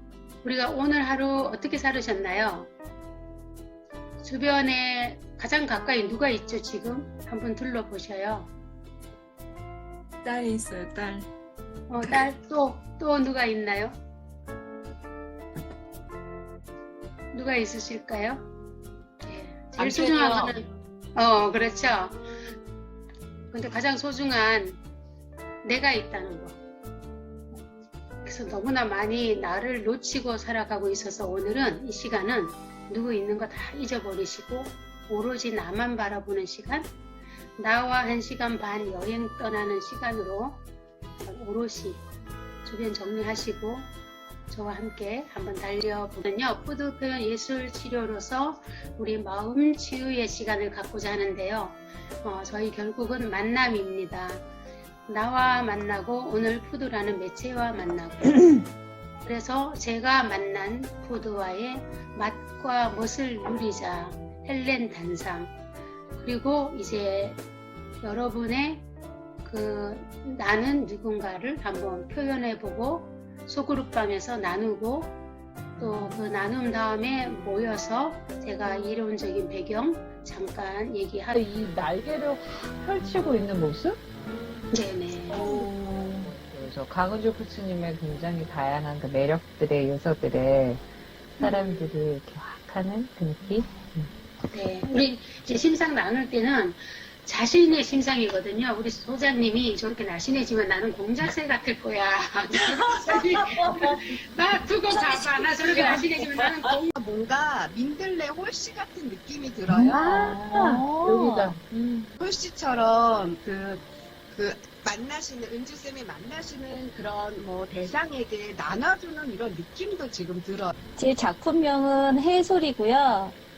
우리가 오늘 하루 어떻게 살으셨나요? 주변에 가장 가까이 누가 있죠, 지금? 한번 둘러보셔요. 딸이 있어요, 딸. 어, 딸, 또, 또 누가 있나요? 누가 있으실까요? 예, 제일 소중한 거는, 어, 그렇죠. 근데 가장 소중한 내가 있다는 거. 그래서 너무나 많이 나를 놓치고 살아가고 있어서 오늘은 이 시간은 누구 있는 거 다 잊어버리시고 오로지 나만 바라보는 시간, 나와 한 시간 반 여행 떠나는 시간으로 오롯이 주변 정리하시고 저와 함께 한번 달려보면요. 푸드 표현 예술 치료로서 우리 마음 치유의 시간을 갖고자 하는데요. 어, 저희 결국은 만남입니다. 나와 만나고 오늘 푸드라는 매체와 만나고 그래서 제가 만난 푸드와의 맛과 멋을 누리자 헬렌 단상 그리고 이제 여러분의 그 나는 누군가를 한번 표현해보고 소그룹방에서 나누고 또 그 나눔 다음에 모여서 제가 이론적인 배경 잠깐 얘기하고 이 날개를 확 펼치고 있는 모습? 네네 그래서 강은주 코치님의 굉장히 다양한 그 매력들의 요소들을 사람들이 이렇게 확 하는 그 느낌? 네 우리 이제 심상 나눌 때는 자신의 심상이거든요. 우리 소장님이 저렇게 날씬해지면 나는 공자새 같을 거야. 나 두고 가봐. 나 저렇게 날씬해지면 나는 공. 뭔가 민들레 홀씨 같은 느낌이 들어요. 아, 여기가. 홀씨처럼 그, 그, 만나시는, 은주 쌤이 만나시는 그런 뭐 대상에게 나눠주는 이런 느낌도 지금 들어요. 제 작품명은 해솔이고요.